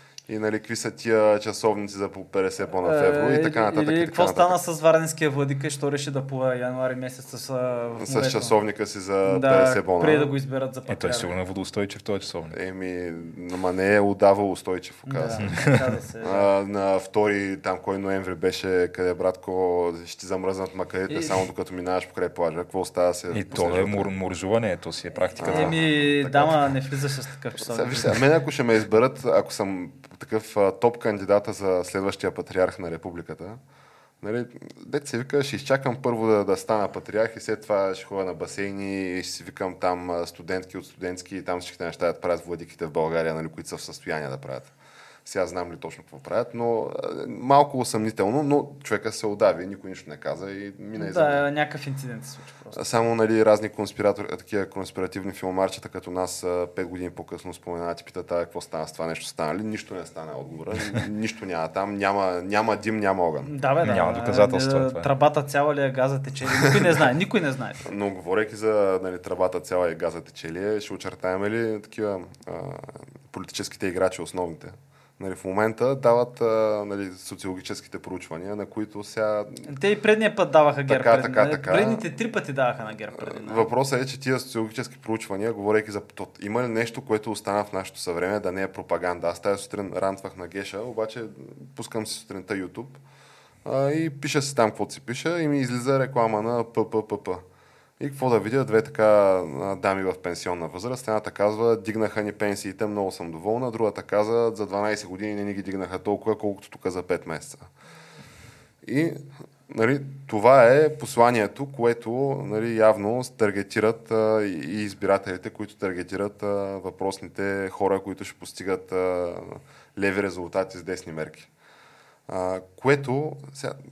и нали, какви са тия часовници за по 50 бона в евро и така нататък. Е, Или и така какво нататък. стана с Варненския владика, що реши да плува януари месец с, С морето? часовника си за да, 50 бона. преди да го изберат за Е, той патриарх. сигурно е водоустойчив този часовник. Еми, ама не е отдавал устойчив, оказа. Да, се... А, на втори, там кой ноември беше, къде братко, ще ти замръзнат макарите, И- само докато минаваш покрай плажа. Какво остава се? И то е мур, муржуване, то си е практиката. Еми, дама, не влизаш с такъв часовник. виж мен ако ще ме изберат, ако съм такъв топ кандидата за следващия патриарх на републиката, Нали, дете се вика, ще изчакам първо да, да стана патриарх и след това ще ходя на басейни и ще си викам там студентки от студентски и там всичките неща да правят владиките в България, нали, които са в състояние да правят. Сега знам ли точно какво правят, но малко усъмнително, но човека се удави, никой нищо не каза и мина и за Да, някакъв инцидент се случи просто. само нали, разни конспиратори, такива конспиративни филмарчета, като нас а, пет години по-късно споменават и питат, какво стана с това нещо стана ли? Нищо не стана отговора. Ни- Нищо няма там, няма, няма дим, няма огън. Да, бе, да. Няма доказателства, това е. Тръбата цяла ли е, газа тече ли? Никой не знае, никой не знае. Но говорейки за нали, тръбата цяла и газа течелие, ще очертаем ли такива а, политическите играчи основните? Нали, в момента дават а, нали, социологическите проучвания, на които сега Те и предния път даваха ГЕРБ. Така, така, не? така. Предните три пъти даваха на ГЕРБ нали? Въпросът е, че тия социологически проучвания, говорейки за то, има ли нещо, което остана в нашето съвреме, да не е пропаганда? Аз тази сутрин рантвах на Геша, обаче пускам си сутринта YouTube а, и пише се там каквото си пише и ми излиза реклама на ПППП. И какво да видя? Две така дами в пенсионна възраст. Едната казва, дигнаха ни пенсиите, много съм доволна. Другата каза, за 12 години не ни ги дигнаха толкова, колкото тук за 5 месеца. И нали, това е посланието, което нали, явно таргетират а, и избирателите, които таргетират а, въпросните хора, които ще постигат а, леви резултати с десни мерки. А, което... Сега,